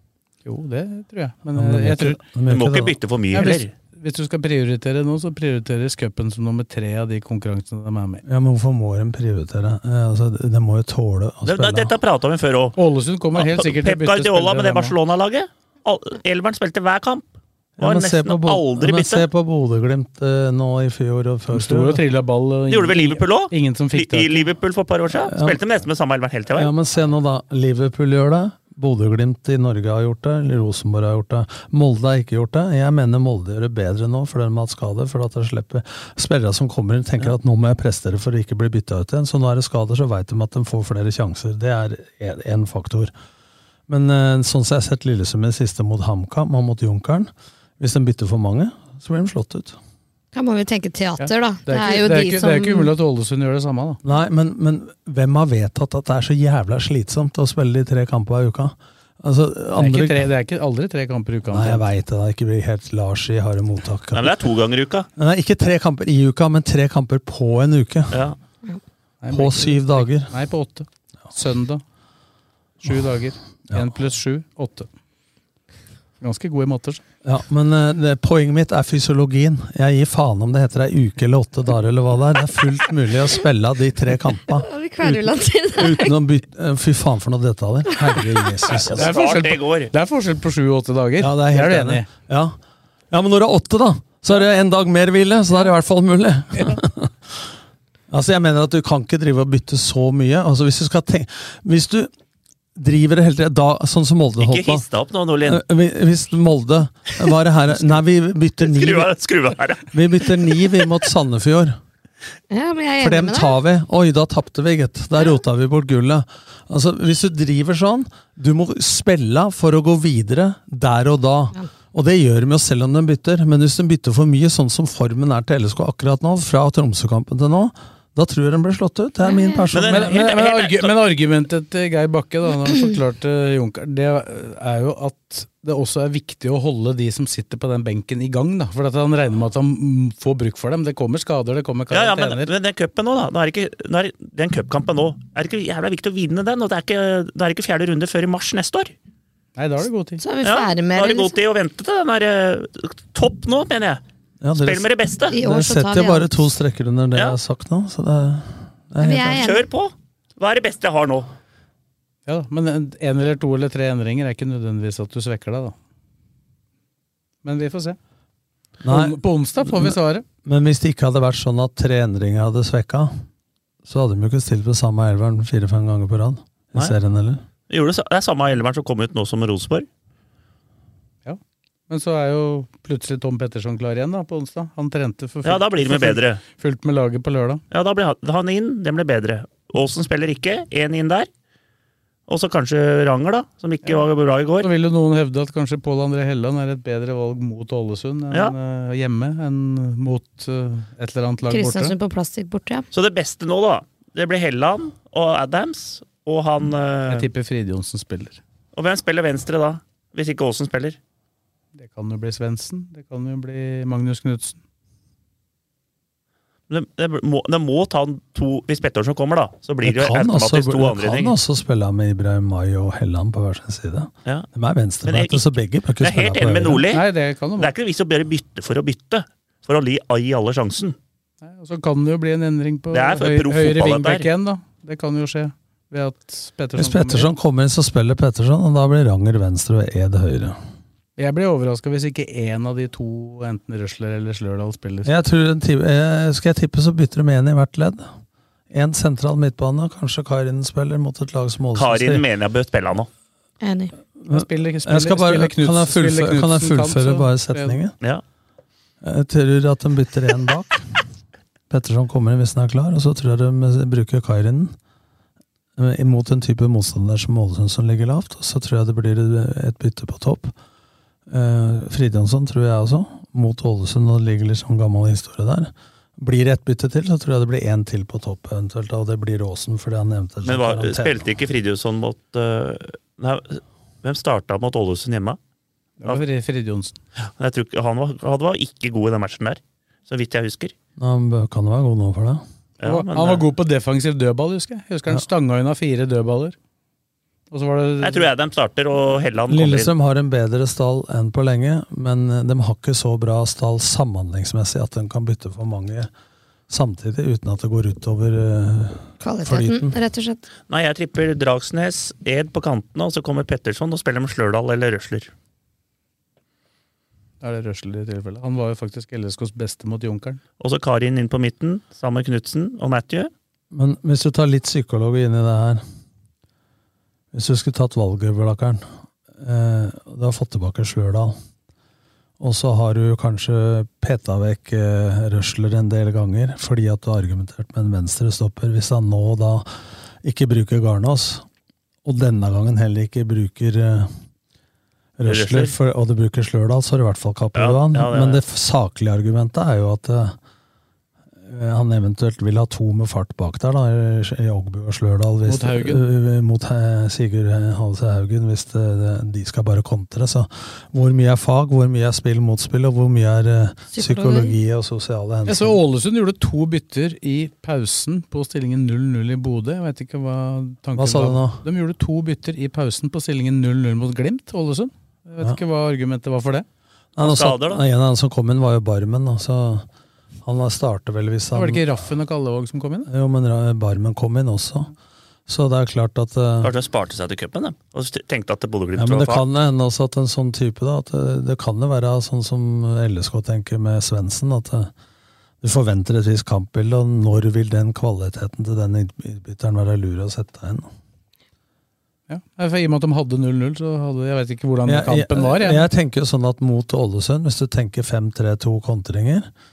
Jo, det tror jeg. Men Men de eh, gjør jeg tror ikke- de gjør Du må ikke ikke det, da. bytte for mye Ja, hvis, heller. hvis du skal prioritere nå, så prioriteres cupen som nummer tre av de konkurransene de er med i. Ja, men hvorfor må de prioritere? Eh, Altså, de- de må jo tåle å Det- spille. det- Dette prata vi før òg. Ålesund kommer helt Ah, sikkert til å Pep bytte Guardiola med det spillere. nå. Barcelona-laget. Al- Elveren spilte hver kamp. Ja, Var men se nesten på, Bo- aldri men se bytte. på Bodø-Glimt eh, nå i fjor og før. De sto jo og trilla ball. og Det ingen- gjorde vel Liverpool òg? Ingen som fikk I det. Liverpool for et par år siden. Ja, men- Spilte nesten med samme elveren hele tida. Ja, men se nå da. Liverpool gjør det. Bodø-Glimt i Norge har gjort det. eller Rosenborg har gjort det. Molde har ikke gjort det. Jeg mener Molde gjør det bedre nå fordi de har hatt skade. For at de slipper spillere som kommer inn tenker at nå må jeg prestere for å ikke bli bytta ut igjen. Så nå er det skader, så veit de at de får flere sjanser. Det er én faktor. Men eh, sånn som jeg har sett Lillesund i det siste mot HamKam og mot Junkeren, hvis de bytter for mange, så blir de slått ut. Da må vi tenke teater, da. Det er ikke- jo det er de ikke- som Det er ikke umulig at Ålesund gjør det samme, da. Nei, men, men hvem har vedtatt at det er så jævla slitsomt å spille de tre kampene i uka? Altså, Det er, andre... ikke tre, det er ikke aldri tre kamper i uka. Nei, jeg veit det. da. Ikke bli helt Lars i harde mottak. Nei, men det er to ganger i uka. Nei, ikke tre kamper i uka, men tre kamper på en uke. Ja. Nei, men På ikke- syv dager. Nei, på åtte. Søndag. Sju dager. Én pluss sju. Åtte. Ganske god i matter. Ja, men eh, det, Poenget mitt er fysiologien. Jeg gir faen om det heter ei uke eller åtte dager. eller hva Det er Det er fullt mulig å spille av de tre kampene. Vi kverula til det. Uten å bytte eh, Fy faen for noen detaljer. Herre Jesus. Det er forskjell på, det er forskjell på sju og åtte dager. Ja, det er helt du enig. Ja. ja, men når det er åtte, da, så er det en dag mer hvile. Så da er det i hvert fall mulig. altså, jeg mener at du kan ikke drive og bytte så mye. Altså, hvis du skal tenke Hvis du driver det hele tiden, da, sånn som Molde Ikke holdt på hiss deg opp nå, Nordlien. Eh, vi- Hvis Molde var det her Nei, vi bytter ni. Skru av- Skru av her, ja. Vi bytter ni vi mot Sandefjord. Ja, men jeg er enig For dem med deg. tar vi. Oi, da tapte vi, gitt. Da rota vi bort gullet. Altså, Hvis du driver sånn, du må spille for å gå videre der og da. Og det gjør de jo selv om de bytter, men hvis de bytter for mye, sånn som formen er til LSK akkurat nå, fra Tromsø-kampen til nå, da tror jeg de blir slått ut. Det er min person. Men, men, men, argu- men argumentet til Geir Bakke da, når han forklarte Junker, det er jo at det også er viktig å holde de som sitter på den benken, i gang. da, For at han regner med at han mm, får bruk for dem. Det kommer skader, det kommer Ja, ja, men, karantener. men den cupen nå, da. Nå er det ikke, nå er, det- den cupkampen nå. Er det ikke jævla viktig å vinne den? Og det er ikke, det er ikke fjerde runde før i mars neste år. Nei, da har du god tid. Så er vi Ja, ferdig nå med er det det. god Liksom. tid å vente til den er eh, topp nå, mener jeg. Ja, Spill dere med det beste. I dere år så tar setter vi jo bare alt. to strekker under det Ja. jeg har sagt nå, så det er Men jeg er enig. Kjør på! Hva er det beste jeg har nå? Ja, men en en eller to eller tre endringer er ikke nødvendigvis at du svekker deg, da. Men vi får se. På, Nei, på onsdag får vi svaret. Men hvis det ikke hadde vært sånn at tre endringer hadde svekka, så hadde de jo ikke stilt med samme elveren fire-fem ganger på rad. I Nei. serien, eller? Gjorde det, sa- det er samme Elleveren som kom ut nå som Rosenborg. Men så er jo plutselig Tom Petterson klar igjen da, på onsdag. Han trente for Ja, da blir det med for fullt- bedre. fullt med laget på lørdag. Ja, da ble han- han inn, den ble bedre. Aasen spiller ikke, én inn der. Og så kanskje Ranger, da, som ikke var bra i Så går. vil jo noen hevde at kanskje Pål André Helland er et bedre valg mot Ålesund enn Ja. eh, hjemme enn mot eh, et eller annet lag borte. Kristiansund på plastikk borte, ja. Så det beste nå, da, det blir Helland og Adams og han eh, Jeg tipper Fride Johnsen spiller. Og hvem spiller venstre da, hvis ikke Aasen spiller? Det kan jo bli Svendsen, det kan jo bli Magnus Knutsen. Det, det, må, det må ta en to Hvis Pettersen kommer, da, så blir det, jo kan også, automatisk to det andre kan altså- ting. også spille med Ibrahim May og Helland på hver sin side. Ja. De er Men jeg- venstrebeinte, så begge bør Jeg ikke er spille helt på enig med høyre. Nordli. Nei, det kan jo Det er ikke noe vits å bare bytte for å bytte. For å li ai alle sjansen. Nei, Og så kan det jo bli en endring på Det er for høy, proff høyre fotball, wingback dette her. igjen, da. Det kan jo skje ved at Petterson Hvis Petterson kommer inn, så spiller Petterson, og da blir Ranger venstre og Ed høyre. inn. Jeg blir overraska hvis ikke én av de to, enten Røsler eller Slørdal, spiller. Jeg tror, en ti- eh, skal jeg tippe, så bytter de én i hvert ledd. Én sentral midtbane, kanskje Karin spiller mot et lag som Karin Ålesund. mener jeg bør spille nå. Enig. Spiller, Jeg skal bare, kan spiller jeg Knutsen- spiller fullføre, kan jeg Knutsen kant, fullføre så- bare setningen? Ja. Jeg Eh, tror at de bytter én bak. Petterson kommer inn hvis han er klar, og så tror jeg de bruker Kairinen. eh, Mot en type motstander som Ålesund som ligger lavt. Og så tror jeg det blir et bytte på topp. Eh, Fridjonsson tror jeg også, mot Ålesund, og det ligger litt sånn gammel historie der. Blir det ett bytte til, så tror jeg det blir én til på topp, eventuelt. Og det blir Aasen, fordi han nevnte det. Men hva, Karantene. spilte ikke Fridtjofsson mot øh, Nei, hvem starta mot Ålesund hjemme? Det var Frid- Frid Johnsen. Jeg tror ikke, han, var, han var ikke god i den matchen der, så vidt jeg husker. Han bø- kan være god nå for det. Ja, han, var, men, han var øh, god på defensiv dødball, husker jeg. Husker han Ja. stanga unna fire dødballer. Og så var det Jeg tror jeg de starter, og Helland kommer inn. Lillestrøm har en bedre stall enn på lenge, men eh, de har ikke så bra stall samhandlingsmessig at de kan bytte for mange samtidig, uten at det går utover eh, Kvaliteten, rett og slett. Nei, jeg tripper Dragsnes, Ed på kantene, og så kommer Petterson og spiller med Slørdal eller Røsler. Da er det Røsler i tilfelle. Han var jo faktisk LSKs beste mot Junkeren. Og så Karin inn på midten, sammen med Knutsen og Matthew. Men hvis du tar litt psykologi inn i det her Hvis du skulle tatt valggøvelakkeren eh, Du har fått tilbake Slørdal. Og så har du kanskje peta vekk eh, Røsler en del ganger fordi at du har argumentert med en venstrestopper. Hvis han nå da ikke bruker Garnås, og denne gangen heller ikke bruker eh, Røsler. Røsler, for, og du bruker Slørdal, så har du i hvert fall Ja, Cappelvan. ja, det er Men det. det f- saklige argumentet er jo at eh, Eh, han eventuelt vil ha to med fart bak der, da, i- i Ågbu og Slørdal. Hvis, Mot Haugen. eh, mot eh, Sigurd Halse Haugen, hvis det, det, de skal bare kontre. Så hvor mye er fag, hvor mye er spill mot spill, og hvor mye er eh, psykologi og sosiale Jeg så hensyn? Ålesund gjorde to bytter i pausen på stillingen 0-0 i Bodø. Jeg vet ikke hva tanken Hva sa du nå? var. De gjorde to bytter i pausen på stillingen 0-0 mot Glimt, Ålesund. Jeg vet ikke hva argumentet var for det. Nei, nå satt- nei, En av de som kom inn, var jo Barmen. Da, så han starter vel hvis han Var det ikke Raffen og Kallevåg som kom inn? da? Jo, men Ra- Barmen kom inn også. Så det er klart at eh, Kanskje de sparte seg til cupen, de. Og st- tenkte at Bodø-Glimt ja, men var Det fag. kan hende også at en sånn type da, at eh, det kan jo være sånn som LSK tenker med Svendsen, at eh, du forventer et visst kampbilde, og når vil den kvaliteten til den innbytteren være lur å sette inn? Ja. Nei, for I og med at de hadde 0-0, så hadde jeg vet ikke hvordan kampen var. Jeg, Jeg. jeg tenker jo sånn at mot Ålesund, hvis du tenker 5-3-2 kontringer,